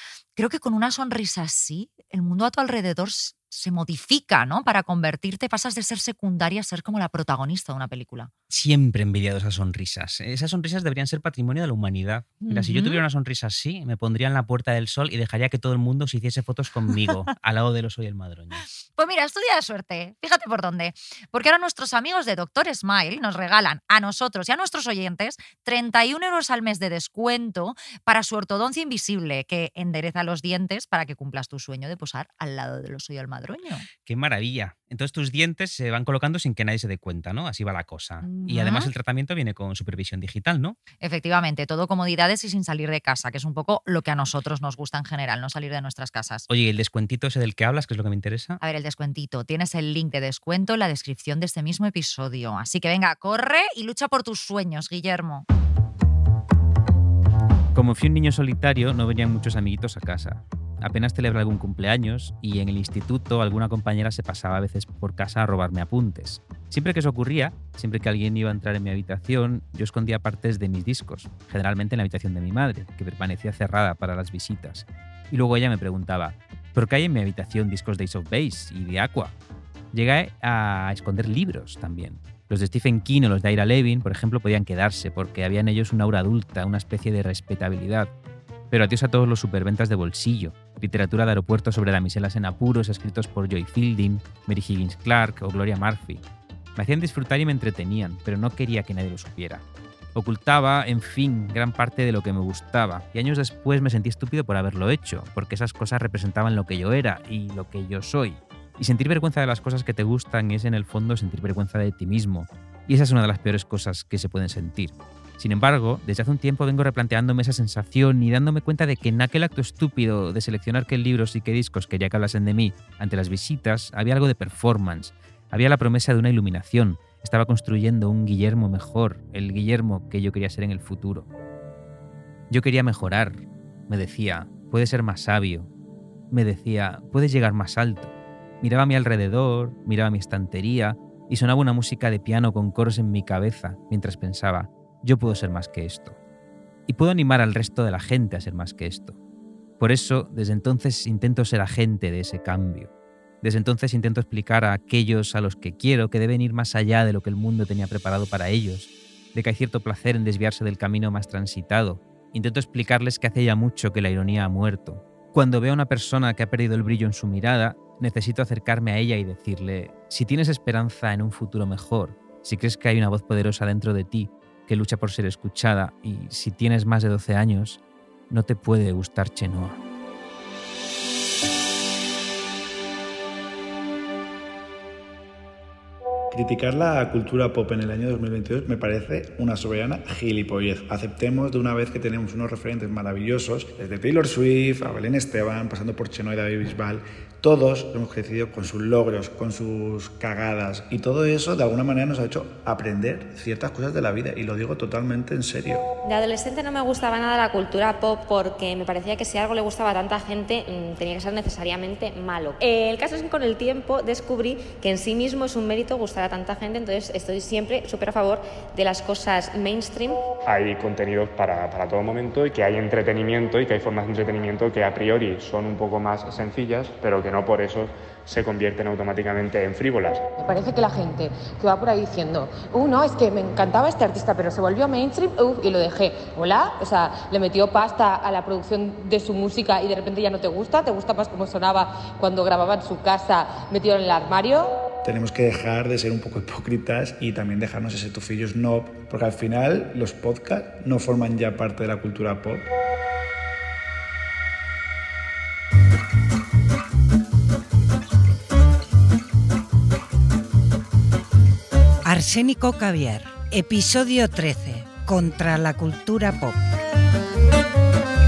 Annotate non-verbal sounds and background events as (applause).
Creo que con una sonrisa así, el mundo a tu alrededor se modifica, ¿no? Para convertirte, pasas de ser secundaria a ser como la protagonista de una película. Siempre he envidiado esas sonrisas. Esas sonrisas deberían ser patrimonio de la humanidad. Mira, si yo tuviera una sonrisa así, me pondría en la puerta del sol y dejaría que todo el mundo se hiciese fotos conmigo, (laughs) al lado de los Soy el Madroño. Pues mira, estudia de suerte. Fíjate por dónde. Porque ahora nuestros amigos de Doctor Smile nos regalan a nosotros y a nuestros oyentes 31 euros al mes de descuento para su ortodoncia invisible, que endereza los dientes para que cumplas tu sueño de posar al lado de los Soy el Madroño. ¡Qué maravilla! Entonces tus dientes se van colocando sin que nadie se dé cuenta, ¿no? Así va la cosa. Y además el tratamiento viene con supervisión digital, ¿no? Efectivamente, todo comodidades y sin salir de casa, que es un poco lo que a nosotros nos gusta en general, no salir de nuestras casas. Oye, el descuentito ese del que hablas, que es lo que me interesa. A ver, el descuentito. Tienes el link de descuento en la descripción de este mismo episodio. Así que venga, corre y lucha por tus sueños, Guillermo. Como fui un niño solitario, no venían muchos amiguitos a casa apenas celebra algún cumpleaños y en el instituto alguna compañera se pasaba a veces por casa a robarme apuntes. Siempre que eso ocurría, siempre que alguien iba a entrar en mi habitación, yo escondía partes de mis discos, generalmente en la habitación de mi madre, que permanecía cerrada para las visitas. Y luego ella me preguntaba, ¿por qué hay en mi habitación discos de Ace of Base y de Aqua? Llegué a esconder libros también. Los de Stephen King o los de Ira Levin, por ejemplo, podían quedarse porque había en ellos una aura adulta, una especie de respetabilidad. Pero adiós a todos los superventas de bolsillo, literatura de aeropuerto sobre damiselas en apuros escritos por Joy Fielding, Mary Higgins Clark o Gloria Murphy. Me hacían disfrutar y me entretenían, pero no quería que nadie lo supiera. Ocultaba, en fin, gran parte de lo que me gustaba, y años después me sentí estúpido por haberlo hecho, porque esas cosas representaban lo que yo era y lo que yo soy. Y sentir vergüenza de las cosas que te gustan es en el fondo sentir vergüenza de ti mismo, y esa es una de las peores cosas que se pueden sentir. Sin embargo, desde hace un tiempo vengo replanteándome esa sensación y dándome cuenta de que en aquel acto estúpido de seleccionar qué libros y qué discos quería que hablasen de mí ante las visitas, había algo de performance, había la promesa de una iluminación, estaba construyendo un Guillermo mejor, el Guillermo que yo quería ser en el futuro. Yo quería mejorar, me decía, puedes ser más sabio, me decía, puedes llegar más alto. Miraba a mi alrededor, miraba mi estantería y sonaba una música de piano con coros en mi cabeza mientras pensaba, yo puedo ser más que esto. Y puedo animar al resto de la gente a ser más que esto. Por eso, desde entonces intento ser agente de ese cambio. Desde entonces intento explicar a aquellos a los que quiero que deben ir más allá de lo que el mundo tenía preparado para ellos, de que hay cierto placer en desviarse del camino más transitado. Intento explicarles que hace ya mucho que la ironía ha muerto. Cuando veo a una persona que ha perdido el brillo en su mirada, necesito acercarme a ella y decirle, si tienes esperanza en un futuro mejor, si crees que hay una voz poderosa dentro de ti, que lucha por ser escuchada y si tienes más de 12 años, no te puede gustar Chenoa. Criticar la cultura pop en el año 2022 me parece una soberana gilipollez. Aceptemos de una vez que tenemos unos referentes maravillosos, desde Taylor Swift a Belén Esteban, pasando por Chenoa y David Bisbal, todos hemos crecido con sus logros, con sus cagadas y todo eso de alguna manera nos ha hecho aprender ciertas cosas de la vida y lo digo totalmente en serio. De adolescente no me gustaba nada la cultura pop porque me parecía que si algo le gustaba a tanta gente mm, tenía que ser necesariamente malo. el caso es que con el tiempo descubrí que en sí mismo es un mérito gustar a tanta gente, entonces estoy siempre súper a favor de las cosas mainstream. Hay contenidos para, para todo momento y que hay entretenimiento y que hay formas de entretenimiento que a priori son un poco más sencillas, pero que no por eso se convierten automáticamente en frívolas. Me parece que la gente que va por ahí diciendo, uh, no, es que me encantaba este artista, pero se volvió mainstream, uh, y lo dejé. Hola, o sea, le metió pasta a la producción de su música y de repente ya no te gusta, te gusta más cómo sonaba cuando grababa en su casa metido en el armario. Tenemos que dejar de ser un poco hipócritas y también dejarnos ese tufillo snob, porque al final los podcasts no forman ya parte de la cultura pop. Arsénico Caviar, episodio 13, contra la cultura pop.